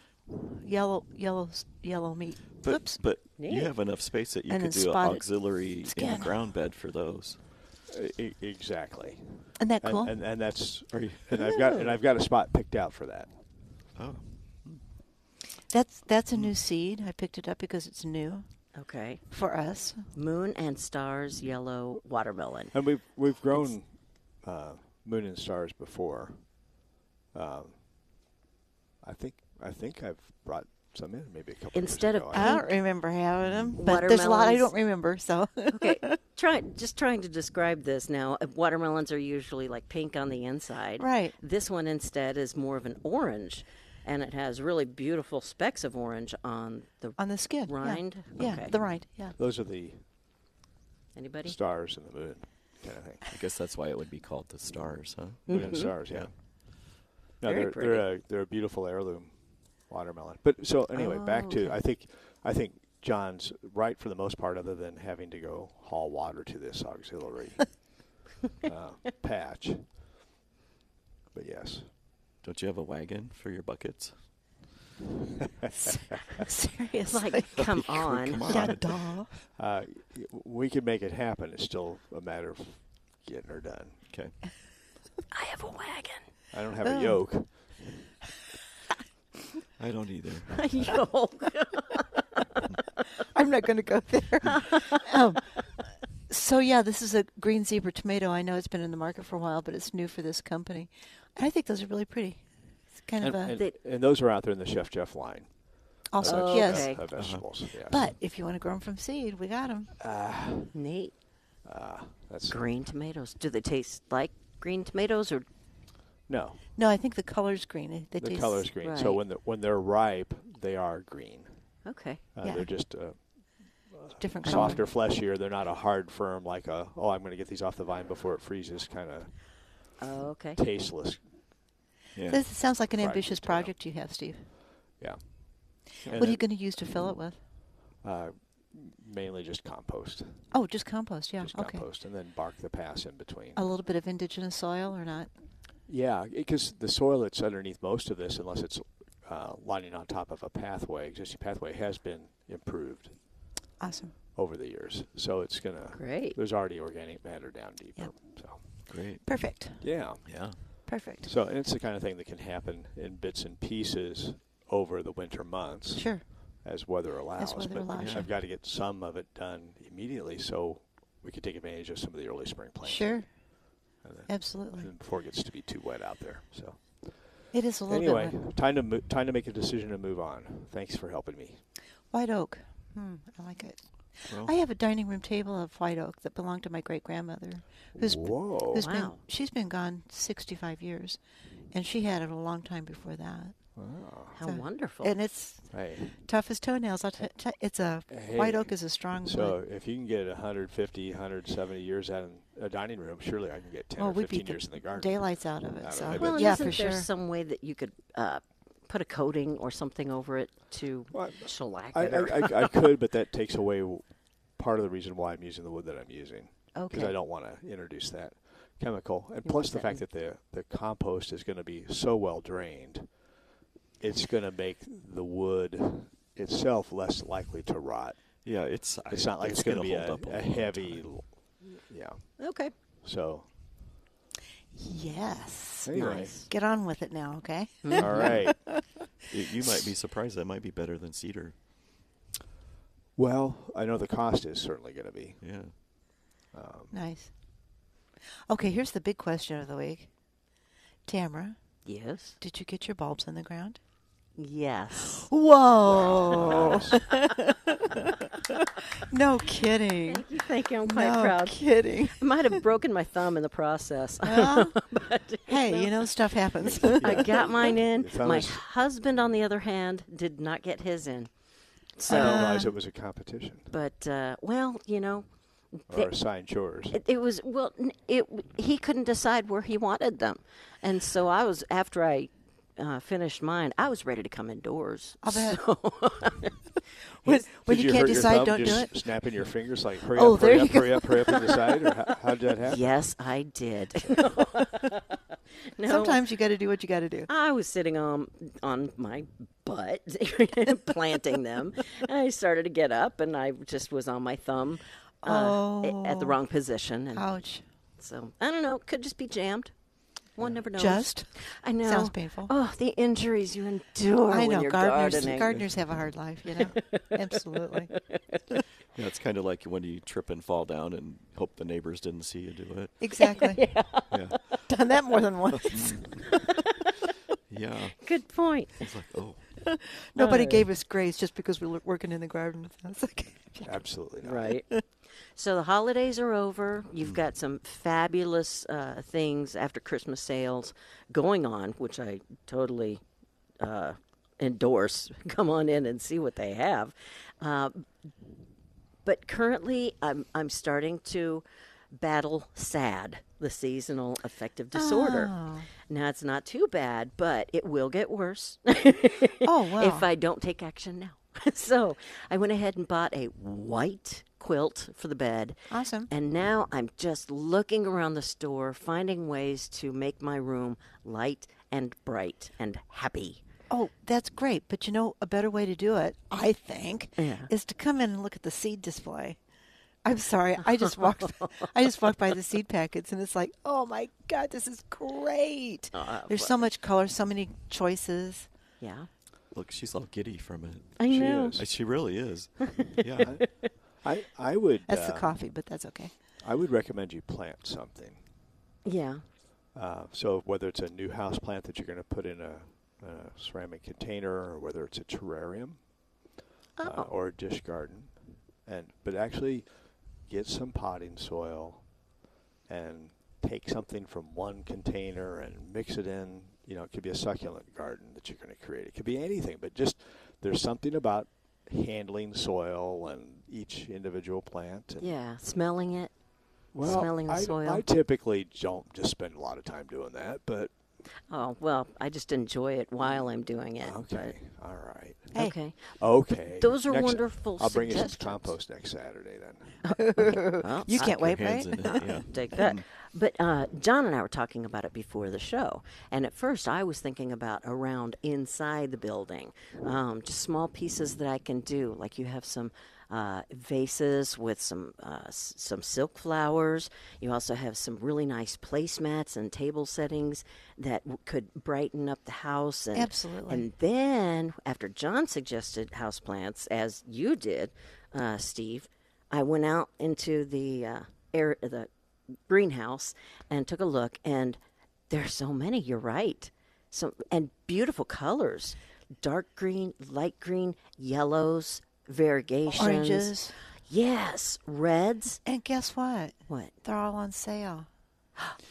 Yellow, yellow, s- yellow meat. But, Oops. but Neat. you have enough space that you And could then do an spotted auxiliary in skin. ground bed for those. E- e- Exactly. Isn't that And, cool? and, and that's Are you- and I've got and I've got a spot picked out for that. Oh, that's that's a new seed. I picked it up because it's new Okay. for us. Moon and stars, yellow watermelon. And we've we've grown uh, moon and stars before. Um, I think I think I've brought some in maybe a couple. years Instead of ago. I I- don't remember having them, but there's a lot I don't remember. So Okay, try just trying to describe this now. Uh, Watermelons are usually like pink on the inside. Right. This one instead is more of an orange, and it has really beautiful specks of orange on the. on the skin, yeah. Rind? Yeah, Okay. the rind. Yeah. those are the Anybody? stars and the moon kind of thing. I guess that's why it would be called the stars, huh? Moon and stars, yeah. Yeah. No, Very they're they're a, pretty. they're a beautiful heirloom watermelon. But so anyway, back to I think I think John's right for the most part, other than having to go haul water to this auxiliary uh, patch. But yes, Don't you have a wagon for your buckets? Seriously. Like, come on. Come Yeah, on. duh. uh, y- we could make it happen. It's still a matter of getting her done. Okay. I have a wagon. I don't have a yoke. I don't either. Yo. I'm not going to go there. um, so yeah, this is a green zebra tomato. I know it's been in the market for a while, but it's new for this company. And I think those are really pretty. It's kind And, of a and, They- and those are out there in the Chef Jeff line. also Oh, yes. okay. Uh-huh. of vegetables. yes. Ah, But if you want to grow them from seed, we got them. Neat. that's Green tomatoes. Do they taste like green tomatoes or? no. No, I think the color's green. They- They The taste color's green. So right. when the, when they're ripe, they are green. Okay. Uh, Yeah. They're just uh, different color. softer, fleshier. They're not a hard, firm like a oh, I'm going to get these off the vine before it freezes kind of Oh, okay. tasteless. Yeah. This sounds like an Fried ambitious potato. project you have, Steve. Yeah. what are you going to use to fill it with? uh, mainly just compost. Oh, just compost. Yeah. Just okay. compost, and then bark the pass in between. A little bit of indigenous soil or not? Yeah, because the soil that's underneath most of this, unless it's uh, lining on top of a pathway, existing pathway has been improved Awesome. over the years. So it's gonna Great. There's already organic matter down deeper. Yep. So Great. Perfect. Yeah. Yeah. Perfect. So and it's the kind of thing that can happen in bits and pieces over the winter months Sure. as weather allows. weather but allows, sure. I've got to get some of it done immediately so we can take advantage of some of the early spring planting. Sure. And then- Absolutely. and before it gets to be too wet out there. So It is a little anyway, bit wet. time to mo- time to make a decision and move on. Thanks for helping me. white oak. Hmm, I like it. Well, I have a dining room table of white oak that belonged to my great grandmother, who's Whoa. who's been Wow. she's been gone sixty five years, and she had it a long time before that. Wow. How So- wonderful. And it's Hey. tough as toenails. I'll t- t- it's a white Hey. oak is a strong So wood. if you can get 150, 170 years out in a dining room, surely I can get 10 Well, or we 15 beat the years in the garden. Oh, daylights out of it. Out of so it, but- well, and yeah, isn't for there sure. some way that you could uh, put a coating or something over it to Well, shellac I, it? or- I, I, I could, but that takes away w- part of the reason why I'm using the wood that I'm using. Because okay. I don't want to introduce that chemical. And You plus want the that fact that the, the compost is going to be so well drained, it's going to make the wood itself less likely to rot. yeah, it's It's not like it's, going to be hold a, up a, a long heavy, time. l- yeah. Okay. So Yes. anyway, Nice. Get on with it now, okay? all right. You, you might be surprised. That might be better than cedar. Well, I know the cost is certainly going to be. Yeah. Um, Nice. Okay, here's the big question of the week. Tamara, Yes. did you get your bulbs in the ground? Yes. Whoa! nice. no kidding. Thank you. I'm quite No proud. kidding. I might have broken my thumb in the process. Well, but, hey, you know stuff happens. I got mine in. Your thumb My is- husband, on the other hand, did not get his in. I didn't So, Uh, realize it was a competition but uh, well, you know, or assigned chores. it, it was well. n- It he couldn't decide where he wanted them, and so I was after I uh, finished mine, I was ready to come indoors. I'll bet. So, when when Did you, can't hurt your decide, thumb don't do just it. Snapping your fingers like hurry Oh, up, hurry there up, you go. hurry up, hurry up, and decide. Or how, how did that happen? yes, I did. no, Sometimes you got to do what you got to do. I was sitting on on my butt planting them, and I started to get up, and I just was on my thumb uh, a- at the Oh. wrong position, and Ouch. so I don't know. Could just be jammed. One never knows. Just? I know. Sounds painful. Oh, the injuries you endure I Oh, when know you're gardeners. gardening. Gardeners have a hard life, you know. Absolutely. Yeah, it's kind of like when you trip and fall down and hope the neighbors didn't see you do it. Exactly. Yeah. Done that more than once. yeah. Good point. It's like, oh, Nobody gave us grace just because we were working in the garden. That's like, Absolutely not. Right. so the holidays are over. Mm. You've got some fabulous uh, things after Christmas sales going on, which I totally uh, endorse. Come on in and see what they have. Uh, but currently, I'm I'm starting to battle SAD, the seasonal affective disorder. Oh. Now it's not too bad, but it will get worse oh wow. if I don't take action now. so I went ahead and bought a white quilt for the bed. Awesome. And now I'm just looking around the store, finding ways to make my room light and bright and happy. Oh, that's great. But you know, a better way to do it, I think, Yeah. is to come in and look at the seed display. I'm sorry, I just walked. I just walked by the seed packets, and it's like, oh my god, this is great. Ah, There's so much color, so many choices. Yeah. look, she's all giddy from it. I She know. is. Uh, She really is. Yeah. I, I would. That's the uh, coffee, but that's okay. I would recommend you plant something. Yeah. Uh, so whether it's a new house plant that you're going to put in a, a ceramic container, or whether it's a terrarium, uh, Oh. or a dish garden, and but actually get some potting soil and take something from one container and mix it in. You know, it could be a succulent garden that you're going to create. It could be anything, but just there's something about handling soil and each individual plant. And Yeah. Smelling it. well, Smelling the I, soil. I typically don't just spend a lot of time doing that, but Oh, well, I just enjoy it while I'm doing it. okay, all right, but- Hey. okay. okay. those are Next- wonderful I'll bring you some suggestions. compost next Saturday then. Well, You I- can't Your wait, right? hands in it, yeah. take that. But uh, John and I were talking about it before the show, and at first I was thinking about around inside the building, um, just small pieces that I can do. Like you have some uh, vases with some uh, s- some silk flowers. You also have some really nice placemats and table settings that w- could brighten up the house. And, Absolutely. And then after John suggested houseplants, as you did, uh, Steve, I went out into the uh, air the greenhouse and took a look and there are so many you're right so and beautiful colors dark green light green yellows variegations Oranges. yes reds And guess what? what They're all on sale.